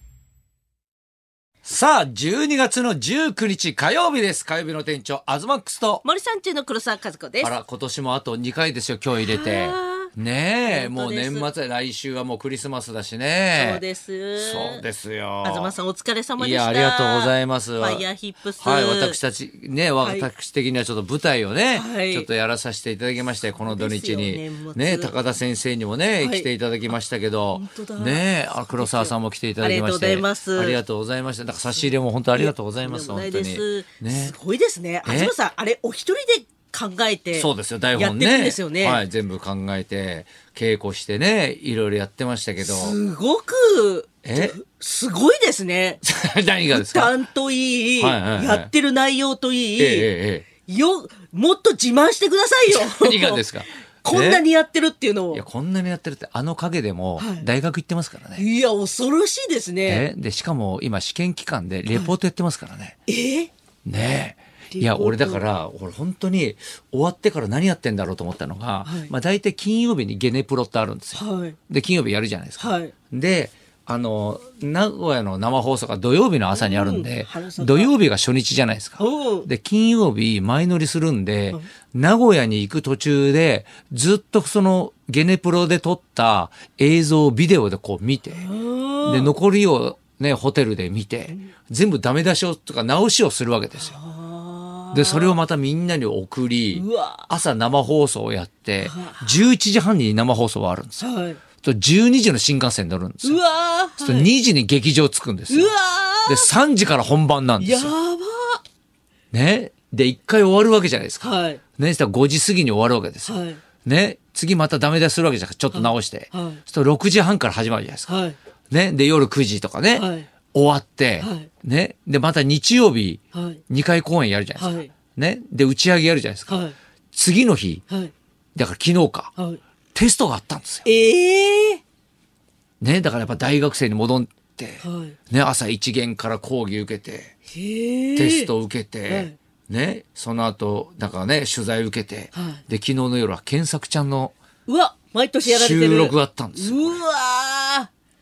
さあ、12月の19日火曜日です。火曜日の店長、アズマックスと。森さん中の黒沢和子ですあ。ら、今年もあと2回ですよ、今日入れてあ。ねえ、も本う当です年末、来週はもうクリスマスだしね。そうです。そうですよ。東さんお疲れ様でいした。や、ありがとうございます。ファイヤーヒップス。はい、私たち、ね、私的にはちょっと舞台をね、はいちょっとやらさせていただきまして、この土日にそうですよ。年ね、末高田先生にもね、はい来ていただきましたけど本当、だね、あ黒沢さんも来ていただきまして。ありがとうございますありがとうございました。なんか差し入れも本当ありがとうございます、とん本でも当ないにです。。ねす。ごいですね。え東さん、あれ、お一人で考えて。そうですよ、台本ね。やってるんですよね。はい、全部考えて、稽古してね、いろいろやってましたけど。すごく、え すごいですね。何がですか担といい,、はいはいはいやってる内容といい、ええええええよ、もっと自慢してくださいよ。 何がですかこんなにやってるっていうのを。いや、こんなにやってるって、あの影でもはい、大学行ってますからね。いや、恐ろしいですえね。で、しかも今試験期間でレポートやってますからね。えねえ。レポートいや、俺だから、俺本当に終わってから何やってんだろうと思ったのが、はいまあ大体金曜日にゲネプロってあるんですよ。はい。で、金曜日やるじゃないですか。はいで、あの、名古屋の生放送が土曜日の朝にあるんうんで、春先土曜日が初日じゃないですかお。うで、金曜日前乗りするんで、名古屋に行く途中で、ずっとそのゲネプロで撮った映像をビデオでこう見て、で、残りをね、ホテルで見て、全部ダメ出しをとか直しをするわけですよ。で、それをまたみんなに送りうわ、朝生放送をやって、11時半に生放送はあるんですよはい。と12時の新幹線に乗るんですうよ。わー。と2時に劇場着くんですうよわ。で、3時から本番なんーでやすよ。ばね。で、1回終わるわけじゃないですか。はいね。したら5時過ぎに終わるわけですよ。はいね。次またダメ出しするわけじゃなくて、ちょっと直して。はいはいそしたら6時半から始まるじゃないですか。ーはい。ね。で、夜9時とかね。はい終わって、はいね。で、また日曜日、はい2回公演やるじゃないですか。はいね。で、打ち上げやるじゃないですか。はい。次の日、はい。だから昨日か、はい。テストがあったんですよ。ええね。だからやっぱ大学生に戻って、ー。はい。ね、朝一限から講義受けて、へえ。テスト受けて、はいね、その後、なんかね、取材受けて、はいで、昨日の夜は健作ちゃんのうわ、毎年やられてる。収録があったんですよ。うわ